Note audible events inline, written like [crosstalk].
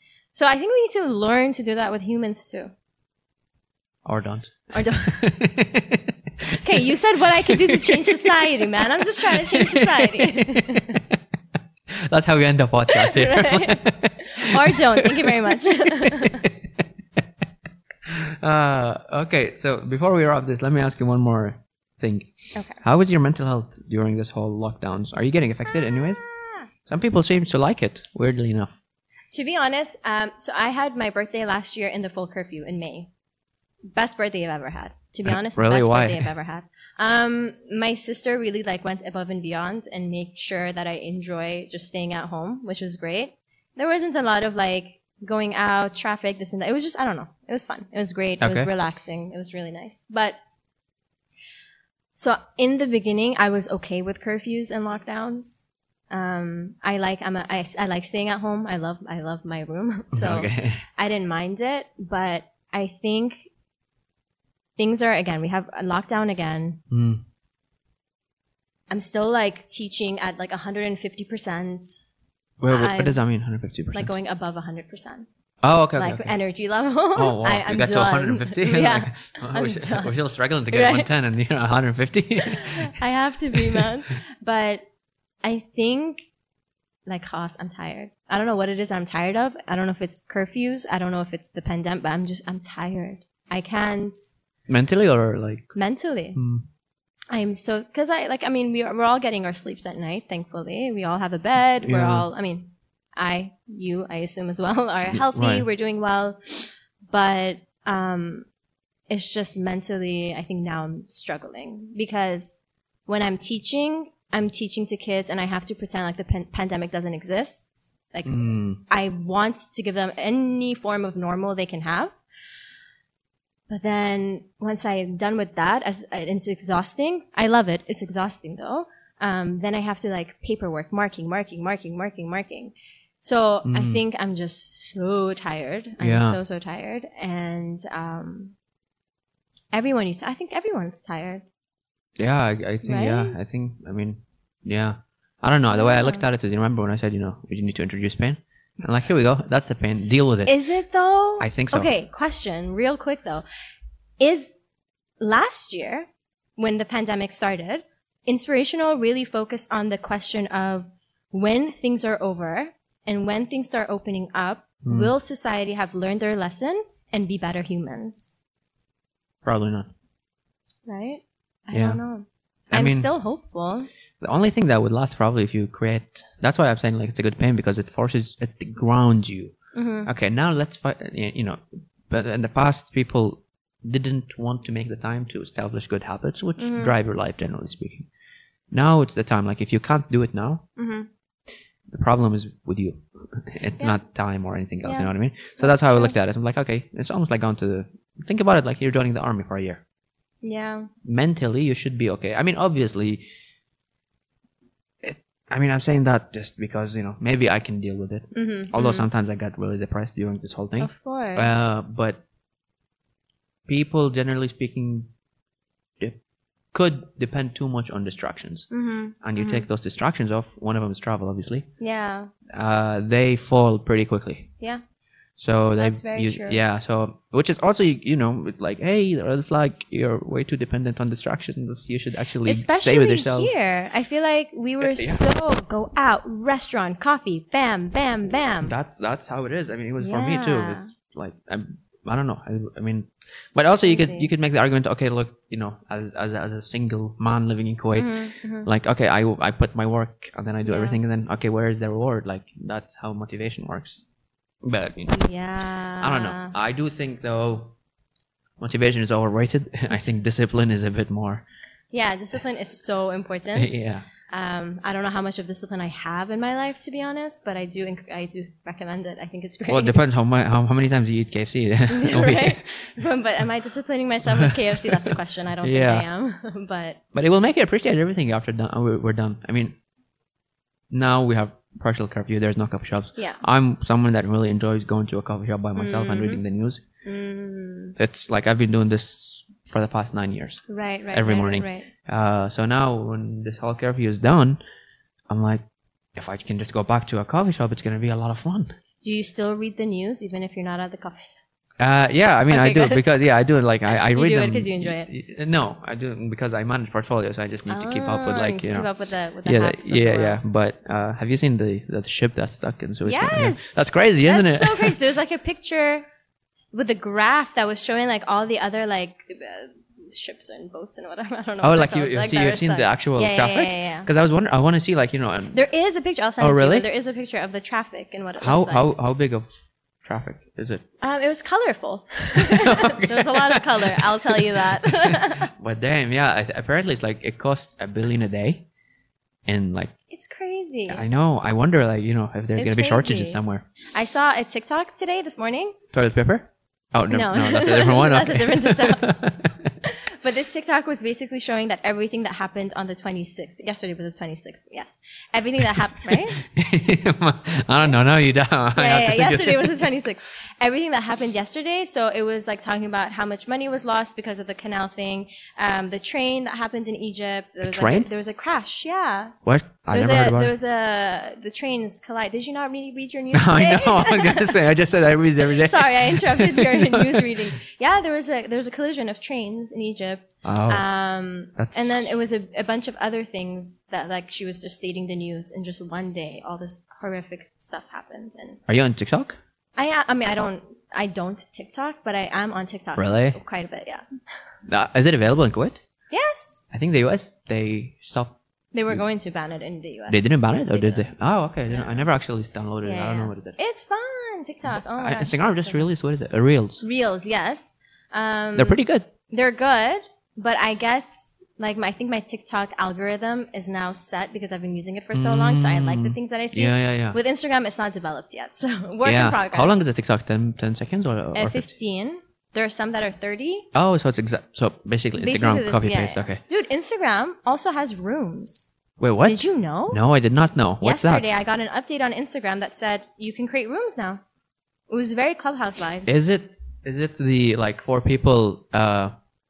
So I think we need to learn to do that with humans too. Or don't. Or [laughs] don't. Okay, you said what I could do to change society, man. I'm just trying to change society. [laughs] That's how we end the podcast [laughs] here. or don't. Thank you very much. [laughs] uh, okay, so before we wrap this, let me ask you one more thing. Okay. How is your mental health during this whole lockdowns? Are you getting affected anyways? Ah. Some people seem to like it, weirdly enough. To be honest, um, so I had my birthday last year in the full curfew in May. Best birthday I've ever had. To be Uh, honest, really? best Why? birthday I've ever had. Um, my sister really like went above and beyond and made sure that I enjoy just staying at home, which was great. There wasn't a lot of like going out, traffic, this and that. It was just I don't know. It was fun. It was great. It was Okay. relaxing. It was really nice. But so in the beginning, I was okay with curfews and lockdowns. Um, I like I'm a, I, I like staying at home. I love I love my room, [laughs] so [laughs] okay. I didn't mind it. But I think things are again we have a lockdown again. Hmm. I'm still like teaching at like 150 percent, Wait, wait, what I'm- does that mean? 150%? like going above 100 percent, oh, okay. okay, like okay. energy level. Oh, wow. [laughs] I, we I'm got to done. 150. [laughs] [laughs] yeah, Like, we're, I'm s- done. we're still struggling to get Right. 110 and you're [laughs] 150. I have to be man. but I think like Haas, I'm tired. I don't know what it is I'm tired of. I don't know if it's curfews. I don't know if it's the pandemic, but I'm just I'm tired. I can't Mentally or like. mentally. hmm. I'm so because I like I mean we are, we're all getting our sleeps at night. Thankfully, we all have a bed. We're Yeah. all I mean, I you I assume as well [laughs] are healthy. right. We're doing well, but um, it's just mentally. I think now I'm struggling because when I'm teaching, I'm teaching to kids, and I have to pretend like the pan- pandemic doesn't exist. Like Hmm. I want to give them any form of normal they can have. But then once I'm done with that, as and it's exhausting. I love it. It's exhausting though. Um, then I have to like paperwork, marking, marking, marking, marking, marking. So I Mm. think I'm just so tired. I'm Yeah. so so tired, and um, everyone. Used to, I think everyone's tired. Yeah, I, I think. Yeah, Right? I think. I mean, yeah. I don't know. The way I looked Yeah. at it is, you remember when I said, you know, you need to introduce pain? I'm like, here we go. That's the pain. Deal with it. Is it though? I think so. Okay, question, real quick though. Is last year, when the pandemic started, Inspirational really focused on the question of when things are over and when things start opening up, Hmm, will society have learned their lesson and be better humans? Probably not. Right? I Yeah. don't know. I I'm mean, still hopeful. the only thing that would last probably if you create. That's why I'm saying like it's a good pain because it forces it to ground you. Mhm. Okay, now let's fight. You know, but in the past, people didn't want to make the time to establish good habits, which Mhm. drive your life, generally speaking. Now it's the time. Like if you can't do it now, Mhm. the problem is with you. [laughs] It's Yeah. not time or anything else. Yeah. You know what I mean? So That's that's, how I true. looked at it. I'm like, okay, it's almost like going to the. Think about it like you're joining the army for a year. Yeah. Mentally, you should be okay. I mean, obviously. It, I mean, I'm saying that just because you know maybe I can deal with it. Mhm. Although Mhm. sometimes I got really depressed during this whole thing. Of course. Uh, but people, generally speaking, de- could depend too much on distractions. Mhm. And you Mhm. take those distractions off. One of them is travel, obviously. Yeah. Uh, they fall pretty quickly. Yeah. So they That's very you- true. Yeah. So which is also you know it's like hey the red flag you're way too dependent on distractions. You should actually especially stay with yourself. here. I feel like we were Yeah. so go out, restaurant, coffee, bam, bam, bam. That's that's how it is. I mean, it was for me too. Yeah. It's Like I'm, I don't know. I, I mean, but also you could crazy. you could make the argument. Okay, look, you know, as as, as a single man living in Kuwait, Mhm, mhm. like okay, I I put my work and then I do Yeah. everything and then okay, where is the reward? Like that's how motivation works. But I mean, Yeah. I don't know. I do think though, motivation [laughs] is overrated. I think discipline is a bit more. Yeah, discipline is so important. [laughs] yeah. Um, I don't know how much of discipline I have in my life, to be honest, but I do enc- I do recommend it. I think it's great. Well, it depends how, my, how how many times you eat KFC. [laughs] a week. [laughs] Right? [laughs] but am I disciplining myself with KFC? That's the question. I don't Yeah. think I am. [laughs] but But it will make you appreciate everything after done, we're we're done. I mean, now we have partial curfew. There's no coffee shops. yeah. I'm someone that really enjoys going to a coffee shop by myself and Mhm. reading the news. Mm, It's like I've been doing this for the past nine years. right, right. Every right, morning. Right. Uh, so now when this whole curfew is done, I'm like, if I can just go back to a coffee shop, it's gonna be a lot of fun. Do you still read the news even if you're not at the coffee? Uh, yeah, I mean, Okay, I do good. because yeah, I do it like I, I You read do it them 'cause you enjoy it. No, I do it because I manage portfolios. I just need to keep up with Ah, like to you know. keep up with the with the yeah, haps of the yeah, world. yeah. But uh, have you seen the the ship that's stuck in Suez? Canal? Yeah. Yes! that's crazy, isn't That's it? so crazy. There was like a picture with a graph that was showing like all the other like uh, ships and boats and whatever. [laughs] I don't know. [laughs] oh, what like they're you called, you see that you've are seen stuck. the actual yeah, yeah, traffic. Yeah, yeah, yeah. Because I was wondering, I want to see like you know, um, There is a picture. I'll send Oh, it to you, really? but There is a picture of the traffic and what it how looks like. how how big of traffic is [laughs] it? Um, it was colorful. Okay. There was a lot of color. I'll tell you that. [laughs] but damn, yeah. I- Apparently, it's like it costs a billion a day, and like it's crazy. I know, I wonder, like you know, if there's It's gonna be shortages crazy. somewhere. I saw a TikTok today, this morning, Toilet paper? Oh no, No. no, that's a different one. [laughs] That's a Okay. [laughs] different TikTok. but this TikTok was basically showing that everything that happened on the 26th, yesterday was the 26th, yes. Everything that happened, [laughs] right? I don't know. No, you don't. [laughs] I yeah, have yeah, to yeah. do- yesterday was the 26th. Everything that happened yesterday, so it was like talking about how much money was lost because of the canal thing, um, the train that happened in Egypt. There was Like train? a, there was a crash, yeah. [laughs] What? I there was never heard a, about there it. was a the trains collide. Did you not really read your news? [laughs] I today? know. I [laughs] was gonna say. I just said I read every day. Sorry, I interrupted [laughs] your news reading. Yeah, there was a there was a collision of trains in Egypt. Oh, Um, that's and then it was a, a bunch of other things that like she was just stating the news in just one day. All this horrific stuff happens, and Are you on TikTok? I I mean I don't I don't TikTok, but I am on TikTok Really? quite a bit. Yeah. Uh, is it available in Kuwait? Yes, I think the US they stopped. they were going to ban it in the U.S. They didn't ban it, or did didn't. they? Oh, okay. I didn't- I Yeah. never actually downloaded it. I don't Yeah. know what is it. It's fun TikTok. Oh my Uh, gosh. Instagram it's just so- released what is it? Uh, Reels. reels. Yes. Um, They're pretty good. they're good, but I get like my, I think my TikTok algorithm is now set because I've been using it for so long, so I like the Mm. things that I see. Yeah, yeah, yeah. With Instagram, it's not developed yet, [laughs] so work yeah. in progress. Uh, How long is the TikTok? 10, 10 seconds or, or At 15? fifteen, there are some that are thirty. Oh, so it's exact. So basically, Instagram Basically this- copy yeah, paste. yeah. Okay. Dude, Instagram also has rooms. Wait, what? Did you know? No, I did not know. What's that? Yesterday, I got an update on Instagram that said you can create rooms now. It was very Clubhouse vibes. Is it is it the like four people uh